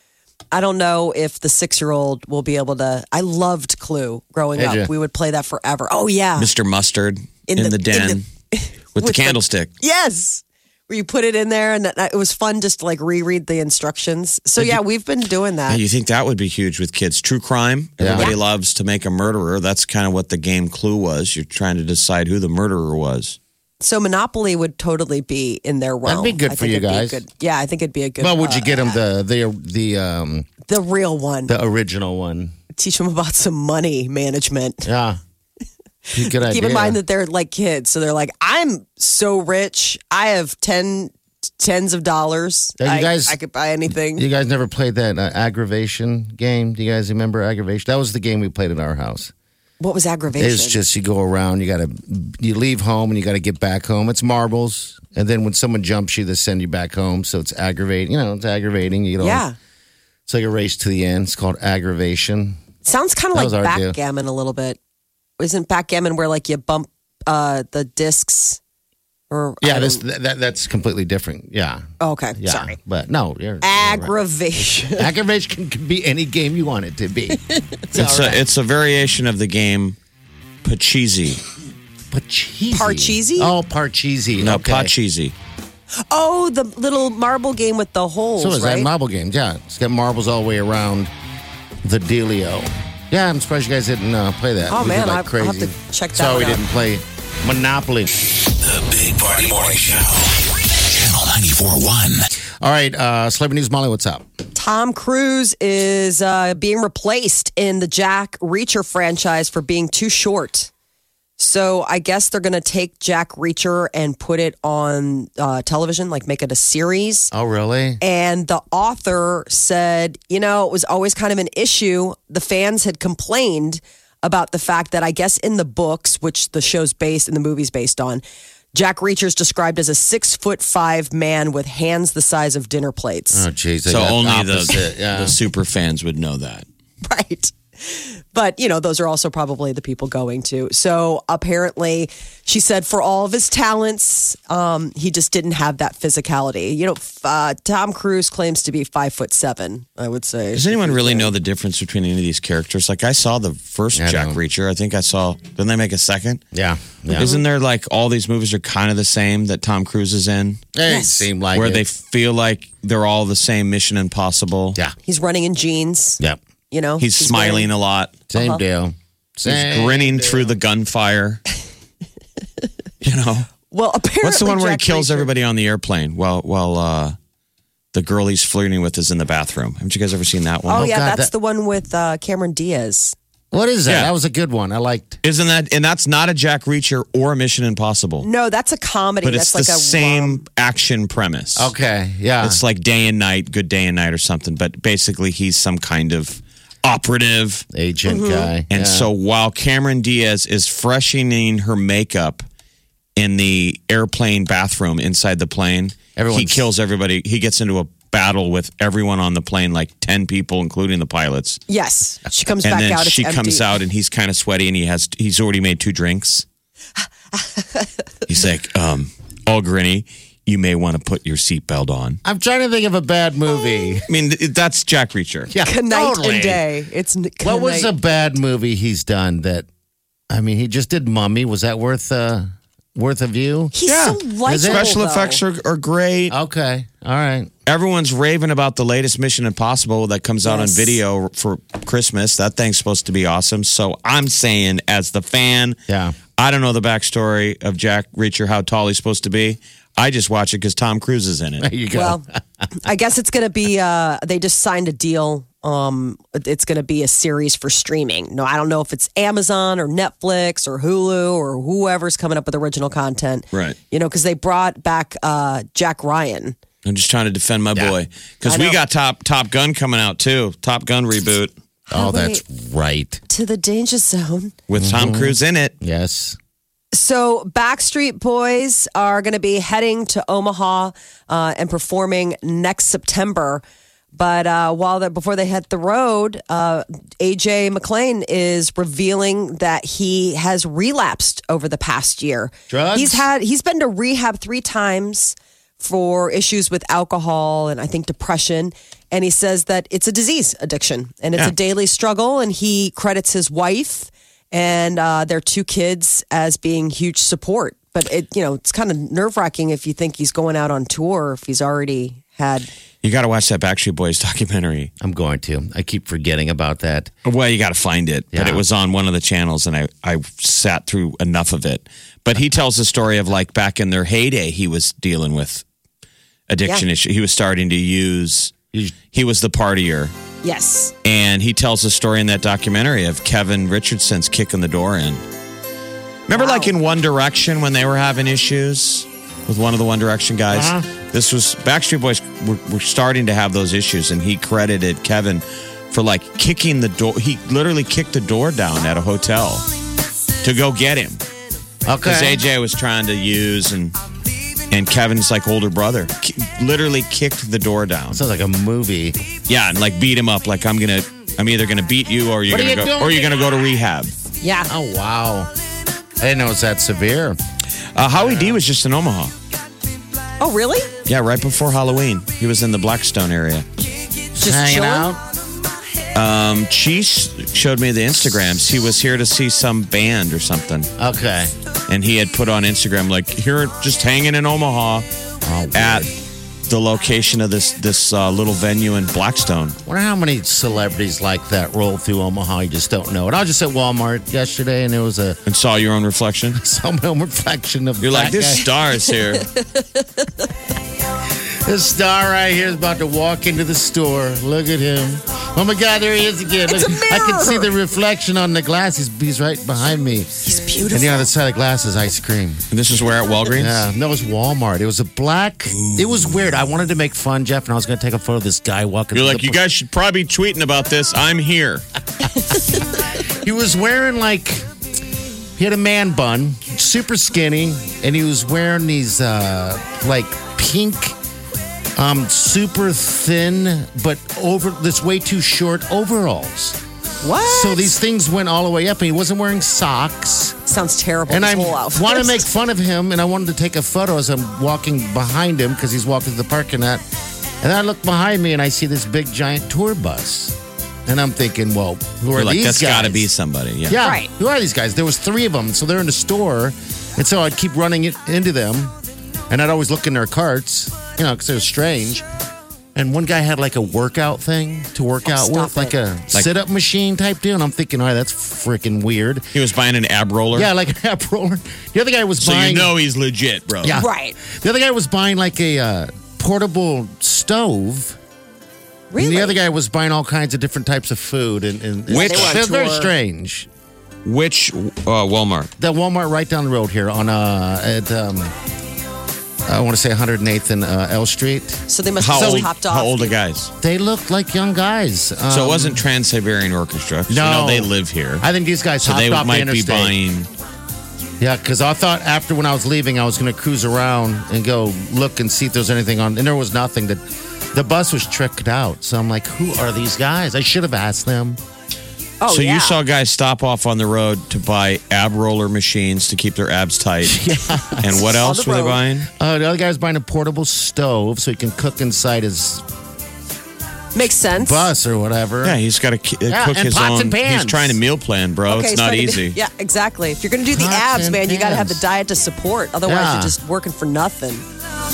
I don't know if the six year old will be able to. I loved Clue growing Did up. ya? We would play that forever. Oh, yeah. Mr. Mustard in, In the, the- den in with the with the- candlestick. Yes. Where you put it in there, and that, it was fun just to like reread the instructions. So, yeah, we've been doing Yeah, that. you think that would be huge with kids? True crime. Everybody loves to make a murderer. That's kind of what the game Clue was. You're trying to decide who the murderer was. So, Monopoly would totally be in their realm. That'd be good I for think you it'd be a guys. good- yeah, I think it'd be a good Well, would you uh, get him the the the um the real one. the original one? Teach them about some money management. Yeah. Good idea. keep in mind that they're like kids so they're like i'm so rich i have 10 tens of dollars Now, I, you guys- I could buy anything You guys never played that uh, aggravation game? Do you guys remember aggravation? That was the game we played at our house. what was aggravation It's just you go around, you gotta you leave home and you gotta get back home. It's marbles, and then when someone jumps you, they send you back home. So it's aggravating. You know, it's aggravating. You know, yeah It's like a race to the end. It's called aggravation. sounds kind of like That was our deal. backgammon a little bit isn't backgammon where like you bump uh the discs or Yeah, I this don't- th- that that's completely different. Yeah, oh, okay yeah. Um, sorry Ah. but no, you're, aggravation aggravation can, can be any game you want it to be. It's a it's a variation of the game Pachisi. Parcheesi. Parcheesi? Oh, Parcheesi. No, okay. Pachisi. oh the little marble game with the holes So is right that marble games? Yeah, it's got marbles all the way around the dealio. Yeah, I'm surprised you guys didn't uh, play that. Oh, We did man, like I- crazy. I'll have to check that Sorry, we one out. didn't play Monopoly. The Big Party Morning Show. Channel 94.1. All right, uh, celebrity news, Molly. What's up? Tom Cruise is uh, being replaced in the Jack Reacher franchise for being too short. So I guess they're going to take Jack Reacher and put it on uh, television, like make it a series. Oh, really? And the author said, you know, it was always kind of an issue. The fans had complained about the fact that I guess in the books, which the show's based and the movie's based on, Jack Reacher's described as a six foot five man with hands the size of dinner plates. Oh, jeez. they So got only the, opposite, yeah. the super fans would know that. right? But, you know, those are also probably the people going to. So apparently, she said for all of his talents, um, he just didn't have that physicality. You know, f- uh, Tom Cruise claims to be five foot seven, I would say. Does anyone really know the difference between any of these characters? Like I saw the first Yeah, I Jack don't. Reacher. I think I saw. Didn't they make a second? yeah, yeah. Isn't there like all these movies are kind of the same that Tom Cruise is in, They seem like where it. they feel like they're all the same Mission Impossible. yeah, He's running in jeans, yeah. you know? he's, smiling a lot. Same Uh-huh. deal. Same. He's grinning through the gunfire. you know Well, apparently. what's the one where he Jack kills Reacher- everybody on the airplane? While while uh, the girl he's flirting with is in the bathroom. Haven't you guys ever seen that Oh, one? yeah, God, that's that- the one with uh, Cameron Diaz. What is that? Yeah. That was a good one. I liked. Isn't that and that's not a Jack Reacher or a Mission Impossible? No, that's a comedy. but it's that's the like a same rom- action premise. Okay, yeah. It's like day and night, good day and night or something. But basically, he's some kind of operative. Agent Mm-hmm. guy. And yeah. so while Cameron Diaz is freshening her makeup in the airplane bathroom inside the plane, he Everyone's- kills everybody. He gets into a battle with everyone on the plane, like 10 people, including the pilots. Yes. She comes And back then out. it's she comes empty. out and he's kind of sweaty and he has he's already made two drinks. he's like, um, oh, Grinny, you may want to put your seatbelt on. I'm trying to think of a bad Oh. movie. I mean, th- that's Jack Reacher. Yeah, Good Night totally. and day. It's n- What was a night- bad movie he's done that? I mean, he just did Mummy. Was that worth uh, worth a view? He's so likable. Is it? Special though. effects are, are great. Okay, all right. Everyone's raving about the latest Mission Impossible that comes out Yes. on video for Christmas. That thing's supposed to be awesome. So I'm saying, as the fan, Yeah. I don't know the backstory of Jack Reacher, how tall he's supposed to be. I just watch it because Tom Cruise is in There it. you go. Well, I guess it's going to be. Uh, they just signed a deal. Um, it's going to be a series for streaming. No, I don't know if it's Amazon or Netflix or Hulu or whoever's coming up with original content. Right. You know, because they brought back uh, Jack Ryan. I'm just trying to defend my boy because I we know. got Top Top Gun coming out too. Top Gun reboot oh, that's right. To the danger zone. with Tom Cruise in it. Yes. So, Backstreet Boys are going to be heading to Omaha uh, and performing next September. But uh, while they're, before they hit the road, uh, AJ McLean is revealing that he has relapsed over the past year. Drugs? He's had he's been to rehab three times for issues with alcohol and I think depression. And he says that it's a disease addiction and it's a daily struggle. And he credits his wife and uh, their two kids as being huge support. But it, you know, it's kind of nerve wracking if you think he's going out on tour if he's already had. You got to watch that Backstreet Boys documentary. I'm going to. I keep forgetting about that. Well, you got to find it, but Yeah. it was on one of the channels, and I I sat through enough of it. But he tells the story of like back in their heyday, he was dealing with addiction Yeah. issue. He was starting to use. He was the partier, Yes. and he tells the story in that documentary of Kevin Richardson's kicking the door in. Remember, like in One Direction when they were having issues with one of the One Direction guys. This was Backstreet Boys were, were starting to have those issues, and he credited Kevin for like kicking the door. He literally kicked the door down at a hotel to go get him because Okay. AJ was trying to use and. And Kevin's like older brother, ki- literally kicked the door down. Sounds like a movie. Yeah, and like beat him up. Like I'm gonna, I'm either gonna beat you or you're What gonna are you go, doing? or you're gonna go to rehab. Yeah. Oh, wow. I didn't know it was that severe. Uh, Howie D was just in Omaha. Oh, really? Yeah, right before Halloween, he was in the Blackstone area. Just chilling? Um, she sh- showed me the Instagrams. He was here to see some band or something, Okay. and he had put on Instagram like here, just hanging in Omaha at the location of this this uh, little venue in Blackstone. Wonder how many celebrities like that roll through Omaha. You just don't know. And I was just at Walmart yesterday, and it was a And saw your own reflection. some home reflection of You're like that this guy. star is here. This star right here is about to walk into the store. Look at him. Oh my God, there he is again. It's Look, a I can mirror. see the reflection on the glass. He's, he's right behind me. He's beautiful. And the other side of the glass is ice cream. And this is where at Walgreens. Yeah, no, it was Walmart. It was a black. It was weird. I wanted to make fun, Jeff, and I was going to take a photo of this guy walking. You're through like, the- you guys should probably be tweeting about this. I'm here. He was wearing like he had a man bun, super skinny, and he was wearing these uh like pink um super thin but over this way too short overalls. What? So these things went all the way up and he wasn't wearing socks. sounds terrible. And this I whole outfit. want to make fun of him, and I wanted to take a photo as I'm walking behind him because he's walking through the parking lot. And I look behind me and I see this big giant tour bus, and I'm thinking, well, who are You're like, these that's guys? got to be somebody. Yeah. Yeah, Right. who are these guys? There was three of them, so they're in the store, and so I'd keep running it, into them, and I'd always look in their carts, you know, because they're strange. And one guy had like a workout thing to work out Oh, stop with, like it. a sit-up machine type deal, and I'm thinking, all right, that's freaking weird. He was buying an ab roller. Yeah, like an app roller. The other guy was So buying. you know he's legit, bro. Yeah. Right. The other guy was buying like a uh, portable stove. Really? And the other guy was buying all kinds of different types of food. And, and, and Which- they're, They were on very tour. strange. Which uh, Walmart? That Walmart right down the road here on uh at um, I want to say 108th and uh, L Street. So they must How have old? just hopped off. How old are guys? They looked like young guys. Um, so it wasn't Trans Siberian Orchestra. 'cause you No. know they live here, I think these guys so hopped they off the might be interstate. buying. Yeah, because I thought after when I was leaving, I was going to cruise around and go look and see if there's anything on, and there was nothing. That the bus was tricked out, so I'm like, who are these guys? I should have asked them. Oh, so yeah. you saw guys stop off on the road to buy ab roller machines to keep their abs tight. And what On else the were they road. buying? Uh, the other guy was buying a portable stove so he can cook inside his Makes sense. bus or whatever. Yeah, he's got to ki- Yeah, cook and his pots own. and He's pans. trying to meal plan, bro. Okay, Oh, it's so not I can- easy. yeah, exactly. If you're going to do the Pots abs, and man, you got to have the pans. diet to support. Otherwise, Yeah. you're just working for nothing.